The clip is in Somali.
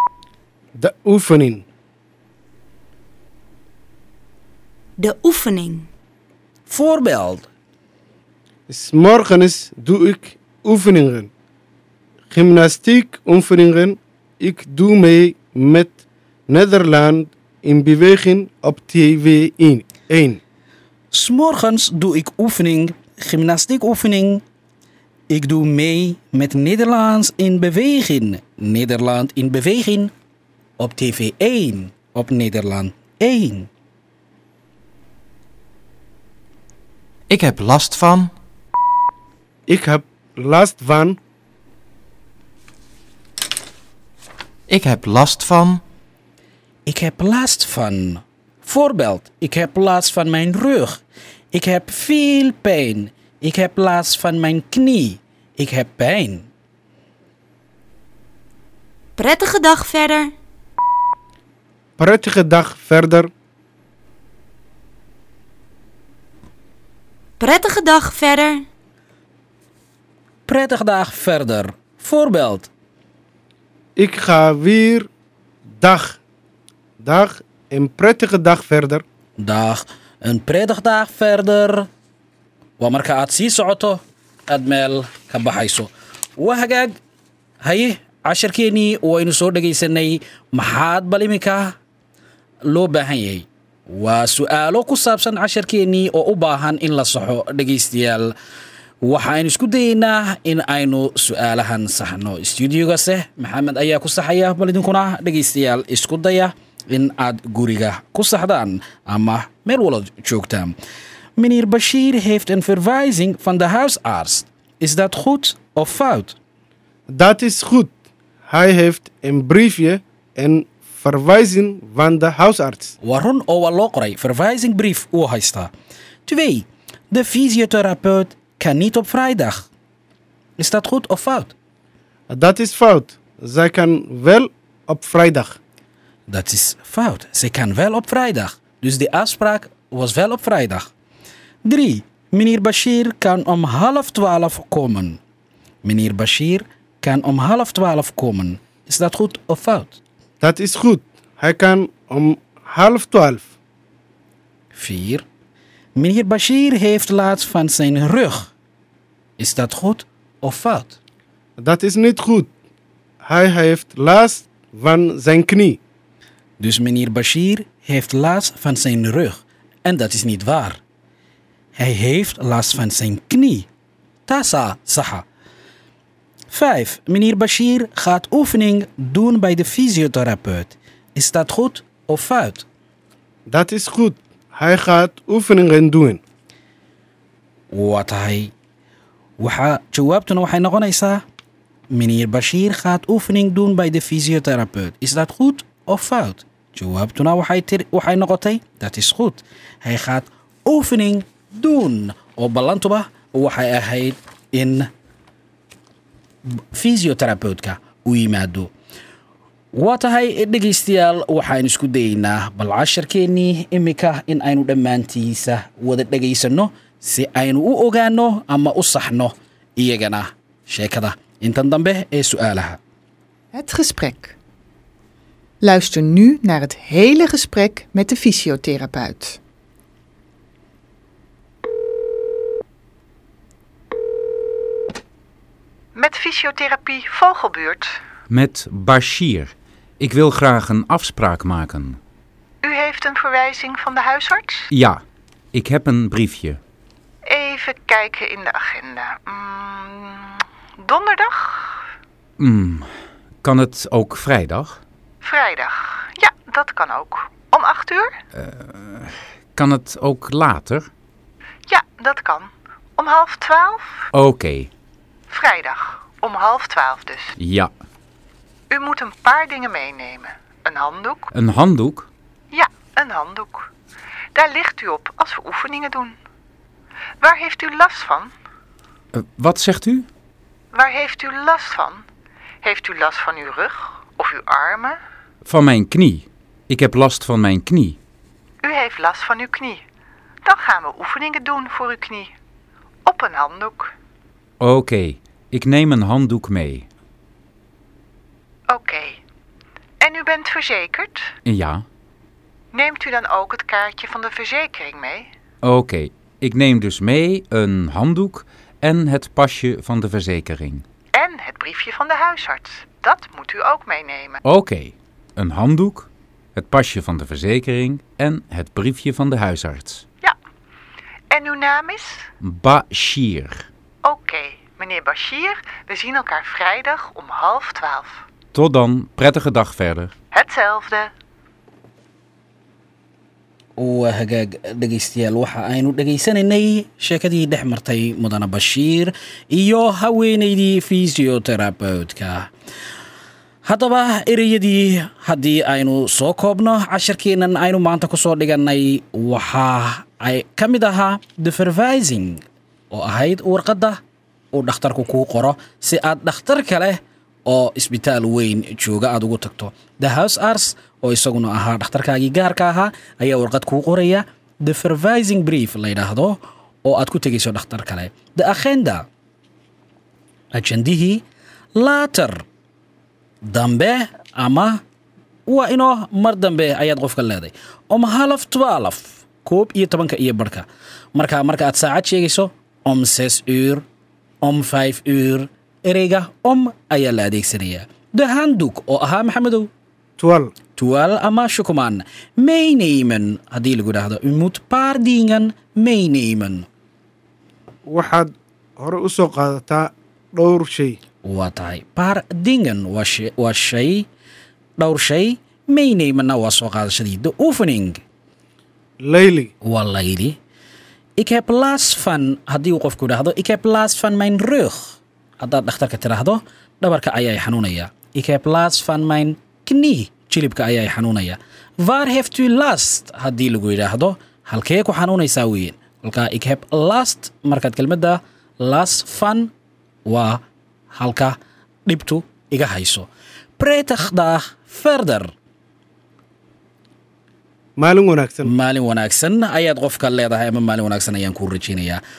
de oefening, De oefening. Voorbeeld. S morgens doe ik oefeningen, gymnastiek oefeningen. Ik doe mee met Nederland in beweging op TV 1. S'morgens doe ik oefening, gymnastiek oefening. Ik doe mee met Nederlands in beweging. Nederland in beweging op TV 1 op Nederland 1. Ik heb last van. Ik heb last van, Ik heb last van. Ik heb last van. Voorbeeld, ik heb last van mijn rug. Ik heb veel pijn. Ik heb last van mijn knie. Ik heb pijn. Prettige dag verder. prettige dag verder, Prettige dag verder. Prettige dag verder. Voorbeeld, ik ga weer dag, dag, een prettige dag verder. dag, een prettige dag verder. waa marka aad sii socoto aad meel ka baxayso waa hagaag haye casharkeennii waynu soo dhegaysanay maxaad bal iminka loo baahan yahay waa su'aalo ku saabsan casharkeennii oo u baahan in la saxo dhegaystayaal waxaynu isku dayeynaa in aynu su'aalahan saxno. Stuudiogase maxamed ayaa ku saxaya. Bal idinkuna dhegaystayaal isku daya in aad guriga ku saxdaan ama meel wala joogtaan. Meneer bashiir heeft een verwijzing van de huisarts is dat goed of fout? Dat is goed. Hij heeft een briefje en verwijzing van de huisarts. waa run oo waa loo qoray. Verwijzingbrief uu haystaa. Twee de fysiotherapeut kan niet op vrijdag is dat goed of fout Dat is fout. Zij kan wel op vrijdag. Dat is fout. Ze kan wel op vrijdag. Dus de afspraak was wel op vrijdag. 3. Meneer Bashir kan om half twaalf komen. Meneer Bashir kan om half twaalf komen. Is dat goed of fout? Dat is goed. Hij kan om half twaalf. 4. Meneer Bashir heeft last van zijn rug. Is dat goed of fout? Dat is niet goed. Hij heeft last van zijn knie. Dus meneer Bashir heeft last van zijn rug. En dat is niet waar. Hij heeft last van zijn knie. Tasa saha. 5. Meneer Bashir gaat oefening doen bij de fysiotherapeut. Is dat goed of fout? Dat is goed. Gaat oefeningen doen. waa tahay. Waxaa jawaabtuna waxay noqonaysaa meneer bashiir gaat oefening doen bij de fysiotherapeut is dat goed of fout jawaabtuna waxay noqotay dat is goed hij gaat oo ballantuba waxay ahayd in fysiotherapeutka u yimaado waa tahay dhegaystayaal waxaan isku dayeynaa bal casharkeennii imika in aynu dhammaantiisa wada dhegaysanno si aynu u ogaanno ama u saxno iyagana sheekada intan dambe ee su'aalaha Het gesprek. Luister nu naar het hele gesprek met de fysiotherapeut. Met fysiotherapie Vogelbuurt. Met Bashir. Ik wil graag een afspraak maken. U heeft een verwijzing van de huisarts? Ja, ik heb een briefje. Even kijken in de agenda. Mm, donderdag? Hmm, kan het ook vrijdag? Vrijdag. Ja, dat kan ook. Om acht uur? Kan het ook later? Ja, dat kan. Om half twaalf? Oké, Vrijdag. Om half twaalf dus. ja. U moet een paar dingen meenemen. Een handdoek? Een handdoek? Ja, een handdoek. Daar ligt u op als we oefeningen doen. Waar heeft u last van? Eh, wat zegt u? Waar heeft u last van? Heeft u last van uw rug of uw armen? Van mijn knie. Ik heb last van mijn knie. U heeft last van uw knie. Dan gaan we oefeningen doen voor uw knie. Op een handdoek. Oké, ik neem een handdoek mee. Oké. En u bent verzekerd? Ja, Neemt u dan ook het kaartje van de verzekering mee? oké. Ik neem dus mee een handdoek en het pasje van de verzekering. En het briefje van de huisarts. Dat moet u ook meenemen. Oké, een handdoek, het pasje van de verzekering en het briefje van de huisarts. Ja. En uw naam is? Bashir. Oké, meneer Bashir, we zien elkaar vrijdag om half twaalf. Tot dan, prettige dag verder. Hetzelfde. waa hagaag dhegaystayaal waxa aynu dhegaysanaynay sheekadii dhex martay mudane bashiir iyo haweenaydii fisioterabeutka haddaba ereyadii haddii aynu soo koobno casharkeennan aynu maanta ku soo dhigannay waxaa ay ka mid ahaa defervising oo ahayd warqadda uu dhakhtarku kuu qoro si aad dhakhtar kale oo isbitaal weyn jooga. Aad ugu tagto the house ars oo isaguna ahaa dhakhtarkaagii gaarka ahaa ayaa warqad kuu qoraya the fervising brief la yidhaahdo oo aad ku tegayso dhakhtar kale. The agenda ajandihii later dambe ama waa inoo mar dambe ayaad qofka leeday. Om half twaalf koob iyo tobanka iyo barhka marka marka aad saacad sheegayso om ses uur om five uur ereyga om ayaa la adeegsanayaa the handuk oo ahaa maxamedow? Tuwaal ama shukumaan? Maynayman haddii lagu idhaahdo. Imut paardingan maynayman waxaad hore u soo qaadataa dhowr shay. Waa tahay. Paardingan waa shay- dhowr shay. Maynaymanna waa soo qaadashadii. The opening. Layli. Waa layidhi ik heb last van haddii uu qofku idhaahdo. Ik heb haddaad dhakhtarka tidhaahdo dhabarka ayaa xanuunaya. Ik heb last van mijn knie jilibka ayaa xanuunaya. U last haddii lagu yidhaahdo halkee ku xanuunaysaa weeyeen? Kolkaa ik heb last markaad kelmadda last van waa halka dhibtu iga hayso. Prettig dag verder maalin wanaagsan. Maalin wanaagsan ayaad qofka leedahay ama maalin wanaagsan ayaan kuu rajaynayaa